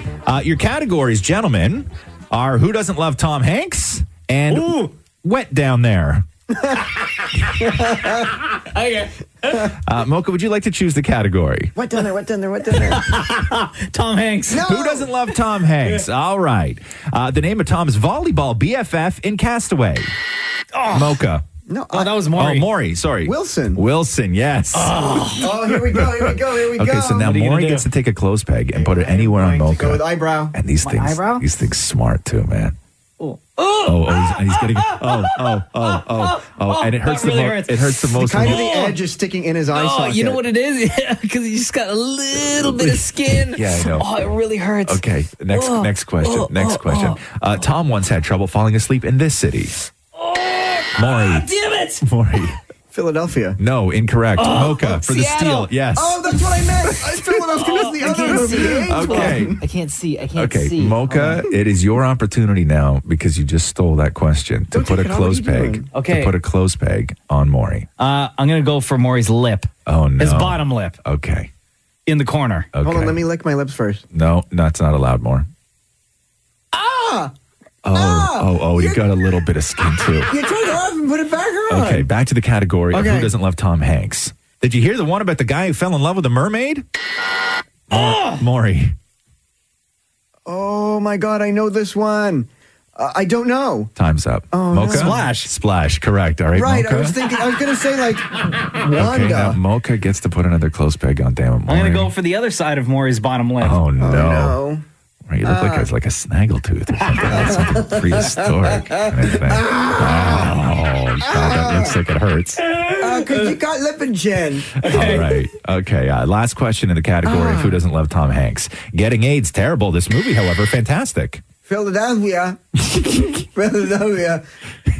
Uh, your categories, gentlemen, are who doesn't love Tom Hanks and wet down there. Okay. Uh, Mocha, would you like to choose the category? What down there? What down there? What down there? Tom Hanks. No. Who doesn't love Tom Hanks? All right. Uh, the name of Tom's volleyball BFF in Castaway. Mocha. No. Oh, that was Oh, Maury. Maury. Sorry. Wilson. Wilson. Yes. oh, here we go. Here we go. Here we go. okay. So now What are you gonna Maury do? gets to take a clothes peg and put it anywhere Going on to Mocha. go with eyebrow. and these My things, eyebrow? these things smart too, man. Oh. Oh, oh, he's, he's getting. Oh, oh, oh, oh, oh, and it hurts That really the most. hurts. It hurts the most. kind of of the all. edge is sticking in his eye Oh, socket. you know what it is? Because you just got a little bit of skin. Yeah, I know. Oh, it really hurts. Okay, next Oh, next question. oh, next oh, question. Uh, Tom once had trouble falling asleep in this city. Maury. Damn it! Maury. Philadelphia. No, incorrect. Oh, Mocha for the steal. Yes. Oh, that's what I meant. I- Philadelphia is the I other can't of the see. games. Okay. I can't see. I can't Okay, see. Mocha, it is your opportunity now because you just stole that question to put a take it out. What are clothes you peg. doing? Okay. To put a clothes peg on Maury. Uh, I'm gonna go for Maury's lip. Oh no. His bottom lip Okay. in the corner. Okay. Hold on, let me lick my lips first. No, that's not allowed, more. Ah! Oh, oh, oh, you got a little bit of skin too. You took it off and put it back on. Okay, back to the category of Okay. who doesn't love Tom Hanks. Did you hear the one about the guy who fell in love with a mermaid? Maury. Maury. Oh my god, I know this one. Uh, I don't know. Time's up. Oh, Mocha? no. Splash. Splash, correct. All right, Right, Mocha. I was thinking. I was gonna say like Okay, now Wanda. Mocha gets to put another clothes peg on. Damn it, I'm Maury. gonna go for the other side of Maury's bottom lip. Oh, no. no. Uh. Maury, you look like, a, like a snaggletooth or something, like something prehistoric. kind of thing. Ah. Oh, God, that looks like it hurts. Uh, Cause you got Lipigen. All right. Okay. Uh, last question in the category Ah. of who doesn't love Tom Hanks. Getting AIDS, terrible. This movie, however, fantastic. Philadelphia. Philadelphia.